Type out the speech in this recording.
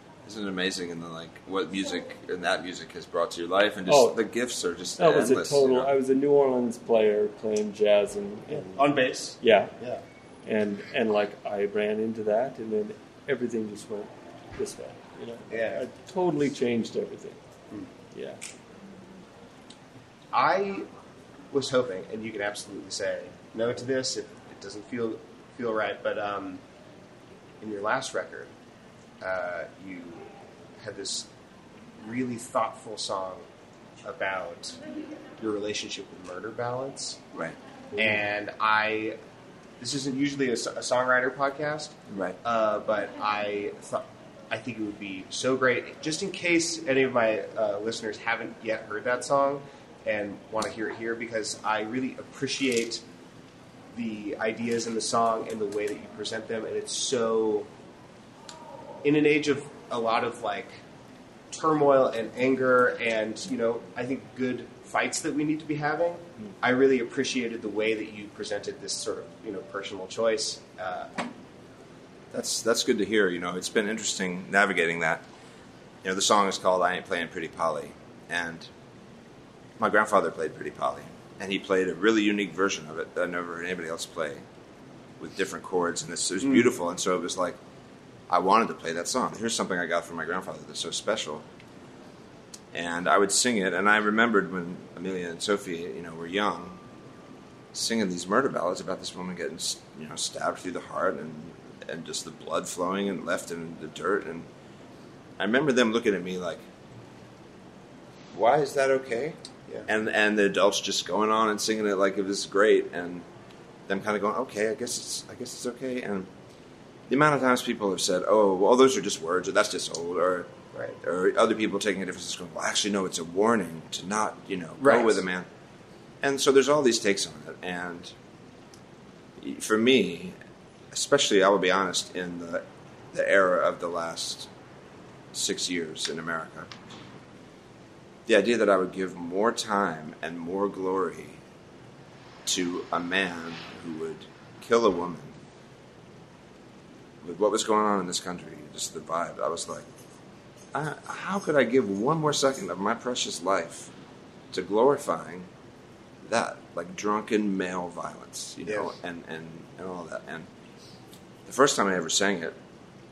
Isn't it amazing? And then, like, what music and that music has brought to your life, and just Oh. the gifts are just That was a endless, total. you know? I was a New Orleans player playing jazz and, and On bass. yeah, Yeah. and and like I ran into that, and then everything just went this way. You know, Yeah. I totally changed everything. Yeah, I was hoping, and you can absolutely say no to this if it doesn't feel feel right. But um, in your last record, uh, you had this really thoughtful song about your relationship with murder ballads, right, and I. This isn't usually a songwriter podcast, right. uh, but I thought I think it would be so great, just in case any of my uh, listeners haven't yet heard that song and want to hear it here, because I really appreciate the ideas in the song and the way that you present them, and it's so in an age of a lot of like turmoil and anger, and you know, I think good fights that we need to be having. I really appreciated the way that you presented this sort of you know personal choice. Uh, That's that's good to hear. You know, it's been interesting navigating that. You know, the song is called "I Ain't Playing Pretty Polly," and my grandfather played Pretty Polly, and he played a really unique version of it that I never heard anybody else play, with different chords, and this, it was beautiful. And so it was like, I wanted to play that song. Here's something I got from my grandfather that's so special. And I would sing it, and I remembered when Amelia and Sophie, you know, were young, singing these murder ballads about this woman getting, you know, stabbed through the heart and and just the blood flowing and left in the dirt. And I remember them looking at me like, "Why is that okay?" Yeah. And and the adults just going on and singing it like it was great, and them kind of going, "Okay, I guess it's I guess it's okay." And the amount of times people have said, "Oh, well, those are just words," or "That's just old," or Right. or other people taking a different going, well, actually, no, it's a warning to not, you know, Right. go with a man. And so there's all these takes on it. And for me, especially, I will be honest, in the, the era of the last six years in America, the idea that I would give more time and more glory to a man who would kill a woman with what was going on in this country, just the vibe, I was like, I, how could I give one more second of my precious life to glorifying that, like drunken male violence, you know, Yeah. and, and, and all that. And the first time I ever sang it,